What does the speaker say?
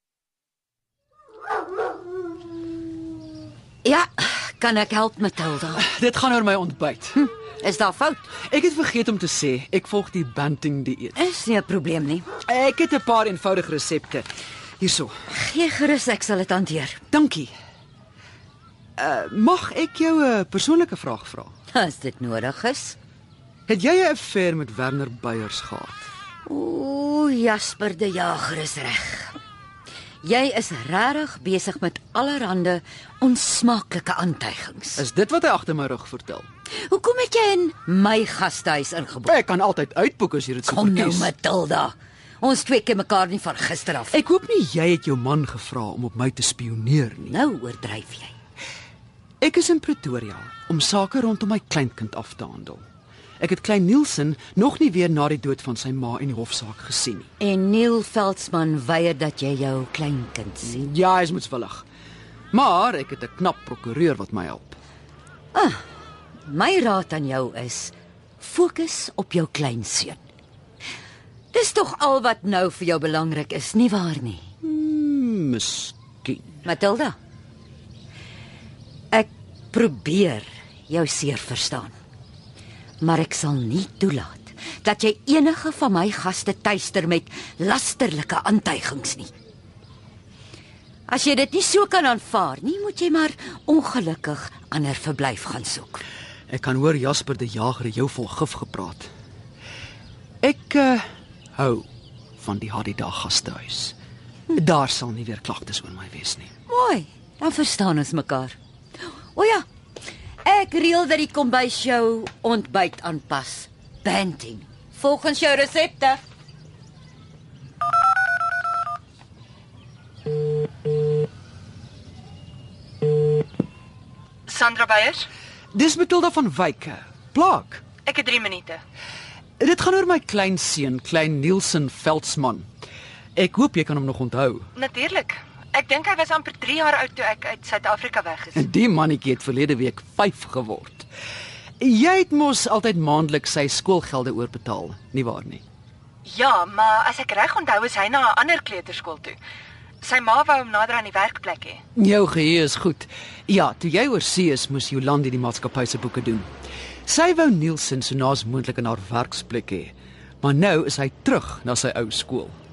Ja, kan ek help met Hilda? Dit gaan oor my ontbyt. Is daar fout? Ek het vergeet om te sê ek volg die Banting dieet. Is nie 'n probleem nie. Ek het 'n paar eenvoudige resepte hierso. Gee gerus, ek sal dit hanteer. Dankie. Uh, mag ek jou 'n persoonlike vraag vra? As dit nodig is. Het jy 'n affair met Werner Beyers gehad? Ooh, Jasper die Jager is reg. Jy is regtig besig met allerhande onsmaaklike aantuigings. Is dit wat hy agter my rug vertel? Hoekom het jy in my gastehuis ingeboek? Ek kan altyd uitboek as jy dit sou Kom nou, kies. Matilda. Ons twee ken mekaar nie van gister af. Ek hoop nie jy het jou man gevra om op my te spioneer nie. nou oordryf jy. Ek is in Pretoria om sake rondom my kleinkind af te handel. Ek het klein Nielsen nog nie weer na die dood van sy ma en die hofsaak gesien nie. En Neil Veldsmann weier dat jy jou kleinkind sien. Ja, hy is moetswillig. Maar ek het 'n knap prokureur wat my help. My raad aan jou is: fokus op jou kleinseun. Dis tog al wat nou vir jou belangrik is, nie waar nie? Miskien. Matilda. Ek probeer jou seer verstaan. Maar ek sal nie toelaat dat jy enige van my gaste tuister met lasterlike aantuigings nie. As jy dit nie so kan aanvaar nie, moet jy maar ongelukkig ander verblyf gaan soek. Ek kan hoor Jasper die Jager het jou vol gif gepraat. Ek uh, hou van die Hadida gastehuis. Daar sal nie weer klagtes oor my wees nie. Mooi, dan verstaan ons mekaar. O ja. Ek reël dat die kombuis jou ontbyt aanpas. Banting. Volgens jou resepte. Sandra Beyers, Dis Matilda van Wyke, plaak. ek het 3 minute. Dit gaan oor my kleinseun, klein Nielsen Veldsmann. Ek hoop jy kan hom nog onthou. Natuurlik. Ek dink hy was amper 3 jaar oud toe ek uit Suid-Afrika weg is. En die mannetjie het verlede week 5 geword. Jy het mos altyd maandeliks sy skoolgelde oorbetaal, nie waar nie? Ja, maar as ek reg onthou is hy na 'n ander kleuterskool toe. Sy ma wou hom nader aan die werkplek hê. Jou geheue is goed. Ja, toe jy oorsee is, moes Jolande die maatskappy se boeke doen. Sy wou Nielsen so naas moontlik in haar werksplek hê. Maar nou is hy terug na sy ou skool.